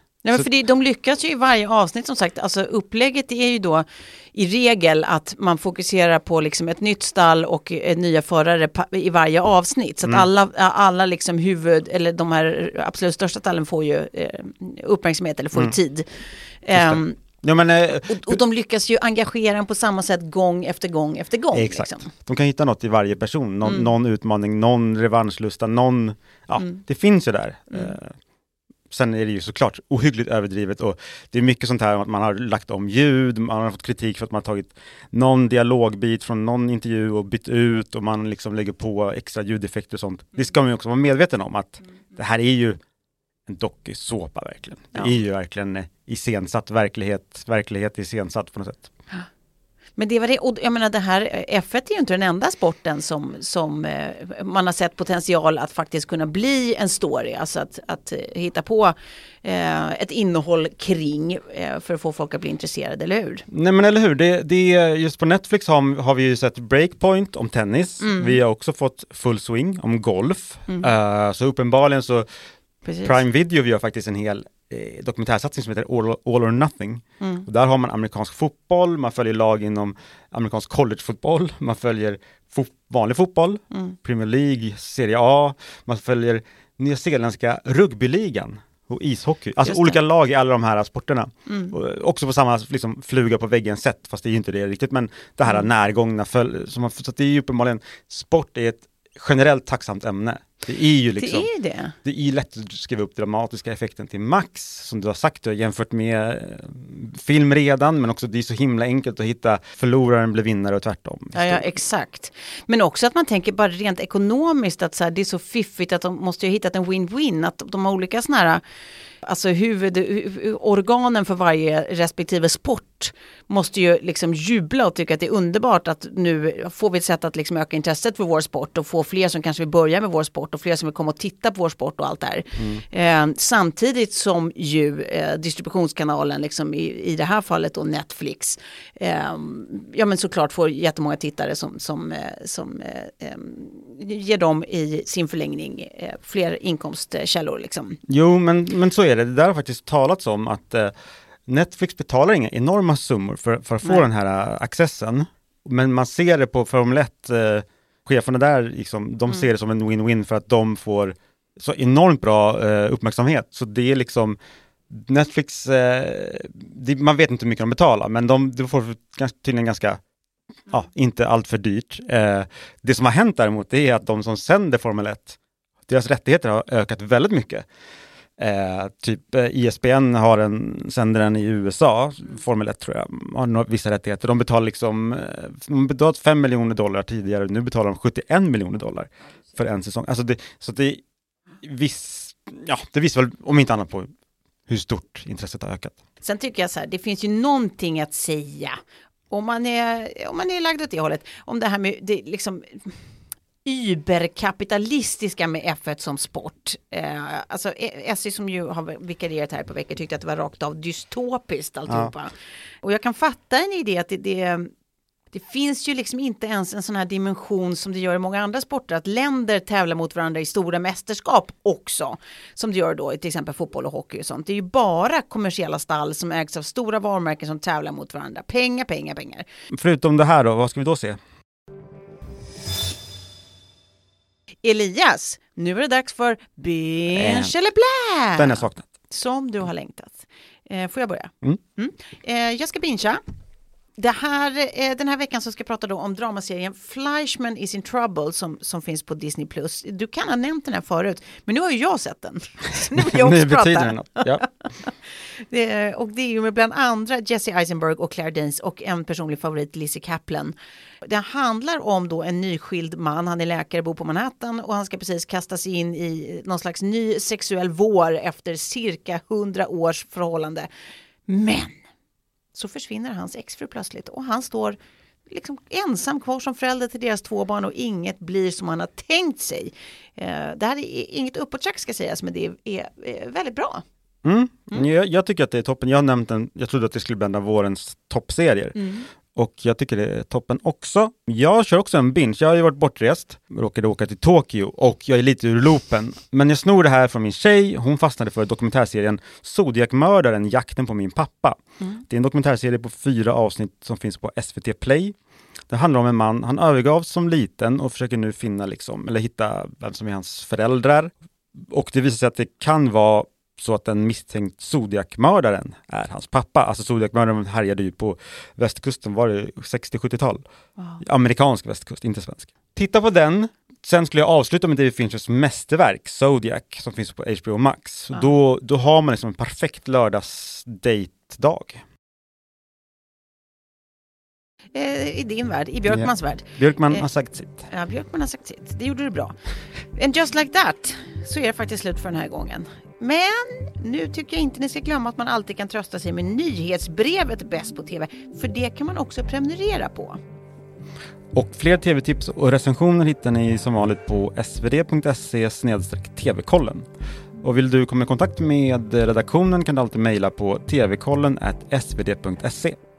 Nej, men för det, de lyckas ju i varje avsnitt som sagt. Alltså upplägget är ju då i regel att man fokuserar på liksom ett nytt stall och eh, nya förare i varje avsnitt. Så att Mm. alla, alla liksom huvud, eller de här absolut största stallen får ju eh, uppmärksamhet eller får ju tid. Ehm, ja men eh, och, och de lyckas ju engagera en på samma sätt gång efter gång efter gång. Exakt. Liksom. De kan hitta något i varje person, någon, Mm. någon utmaning, någon revanschlusta, någon, ja, Mm. det finns ju där. Mm. Eh, sen är det ju såklart ohyggligt överdrivet och det är mycket sånt här att man har lagt om ljud, man har fått kritik för att man har tagit någon dialogbit från någon intervju och bytt ut och man liksom lägger på extra ljudeffekter och sånt. Det ska man ju också vara medveten om att det här är ju en dokusåpa verkligen. Det Ja. är ju verkligen iscensatt verklighet, verklighet iscensatt på något sätt. Men det var det, och jag menar det här, eh, F1 är ju inte den enda sporten som, som eh, man har sett potential att faktiskt kunna bli en story, alltså att, att eh, hitta på eh, ett innehåll kring eh, för att få folk att bli intresserade, eller hur? Nej men eller hur, det, det, just på Netflix har, har vi ju sett Breakpoint om tennis, Mm. vi har också fått Full Swing om golf, Eh, så uppenbarligen så Precis. Prime Video gör faktiskt en hel eh, dokumentärsatsning som heter All, All or Nothing. Mm. Och där har man amerikansk fotboll, man följer lag inom amerikansk collegefotboll, man följer fo vanlig fotboll, Mm. Premier League, Serie A, man följer nyzeeländska rugbyligan och ishockey. Alltså olika lag i alla de här sporterna. Mm. Och Också på samma liksom, fluga på väggen sätt, fast det är ju inte det riktigt, men det här Mm. närgångna, föl- som har, så det är ju uppenbarligen, sport är ett generellt tacksamt ämne. Det är ju liksom, det är det. det är lätt att skriva upp dramatiska effekten till max, som du har sagt, du har jämfört med eh, film redan, men också det är så himla enkelt att hitta förloraren blir vinnare och tvärtom. Ja, ja, exakt. Men också att man tänker bara rent ekonomiskt att så här, det är så fiffigt att de måste ju ha hittat en win-win, att de har olika sådana här alltså huvudorganen för varje respektive sport måste ju liksom jubla och tycka att det är underbart att nu får vi ett sätt att liksom öka intresset för vår sport och få fler som kanske vill börja med vår sport och fler som vill komma och titta på vår sport och allt det här. Mm. Eh, samtidigt som ju eh, distributionskanalen, liksom i, i det här fallet då Netflix, eh, ja men såklart får jättemånga tittare som, som, eh, som eh, eh, ger dem i sin förlängning fler inkomstkällor. Liksom. Jo, men, men så är det. Det där har faktiskt talats om att Netflix betalar inga enorma summor för, för att få Nej. den här uh, accessen. Men man ser det på Formel 1, uh, eh, cheferna där, liksom, de mm. ser det som en win-win för att de får så enormt bra uh, uppmärksamhet. Så det är liksom Netflix, det, man vet inte hur mycket de betalar, men de, de får tydligen ganska ja, inte allt för dyrt. det som har hänt däremot, är att de som sänder Formel 1, deras rättigheter har ökat väldigt mycket. Eh, typ eh, ISBN har en, sänder den i USA, Formel 1 tror jag, har vissa rättigheter. De betalar liksom, eh, de betalat 5 miljoner dollar tidigare, nu betalar de 71 miljoner dollar för en säsong. Alltså det, så det viss, ja, det visar väl om inte annat på hur stort intresset har ökat. Sen tycker jag så här, det finns ju någonting att säga om man är, om man är lagd åt det hållet, om det här med det liksom überkapitalistiska med F1 som sport. Eh, alltså SJ som ju har vikarierat här på veckor tyckte att det var rakt av dystopiskt alltihopa. Ja. Och jag kan fatta en idé att det, det, det, finns ju liksom inte ens en sån här dimension som det gör i många andra sporter, att länder tävlar mot varandra i stora mästerskap också, som det gör då i till exempel fotboll och hockey och sånt. Det är ju bara kommersiella stall som ägs av stora varumärken som tävlar mot varandra. Pengar, pengar, pengar. Förutom det här då, vad ska vi då se? Elias, nu är det dags för äh, eller blä! Den har saknat. Som du har längtat. Eh, får jag börja? Mm. Mm. Eh, jag ska bingea. Det här, eh, den här veckan så ska jag prata då om dramaserien Fleischman is in trouble som, som finns på Disney+. Du kan ha nämnt den här förut, men nu har ju jag sett den. Så nu vill jag också prata. Något. Ja. det, och det är ju med bland andra Jesse Eisenberg och Claire Danes och en personlig favorit, Lizzie Kaplan. Det handlar om då en nyskild man, han är läkare, bor på Manhattan och han ska precis kasta sig in i någon slags ny sexuell vår efter cirka hundra års förhållande. Men så försvinner hans exfru plötsligt och han står liksom ensam kvar som förälder till deras två barn och inget blir som han har tänkt sig. Eh, det här är inget uppåttrack ska sägas men det är, är väldigt bra. Mm. Mm. Jag, jag, tycker att det är toppen. Jag har nämnt den, jag trodde att det skulle bli en av vårens toppserier. Mm och jag tycker det är toppen också. Jag kör också en binge. Jag har ju varit bortrest, råkade åka till Tokyo och jag är lite ur loopen. Men jag snor det här från min tjej. Hon fastnade för dokumentärserien Zodiac-mördaren, jakten på min pappa. Mm. Det är en dokumentärserie på fyra avsnitt som finns på SVT Play. Det handlar om en man, han övergavs som liten och försöker nu finna liksom, eller hitta vem som är hans föräldrar. Och det visar sig att det kan vara så att den misstänkt Zodiac-mördaren är hans pappa. Alltså Zodiac-mördaren härjade ju på västkusten, var det 60-70-tal? Wow. Amerikansk västkust, inte svensk. Titta på den, sen skulle jag avsluta med David Finchers mästerverk, Zodiac, som finns på HBO Max. Wow. Då, då har man liksom en perfekt lördagsdate-dag. Eh, I din värld, i Björkmans ja. värld. Björkman eh, har sagt sitt. Ja, Björkman har sagt sitt. Det gjorde du bra. And just like that så är det faktiskt slut för den här gången. Men nu tycker jag inte ni ska glömma att man alltid kan trösta sig med nyhetsbrevet Bäst på TV. För det kan man också prenumerera på. Och fler tv-tips och recensioner hittar ni som vanligt på svd.se tv-kollen. Och vill du komma i kontakt med redaktionen kan du alltid mejla på tvkollen svd.se.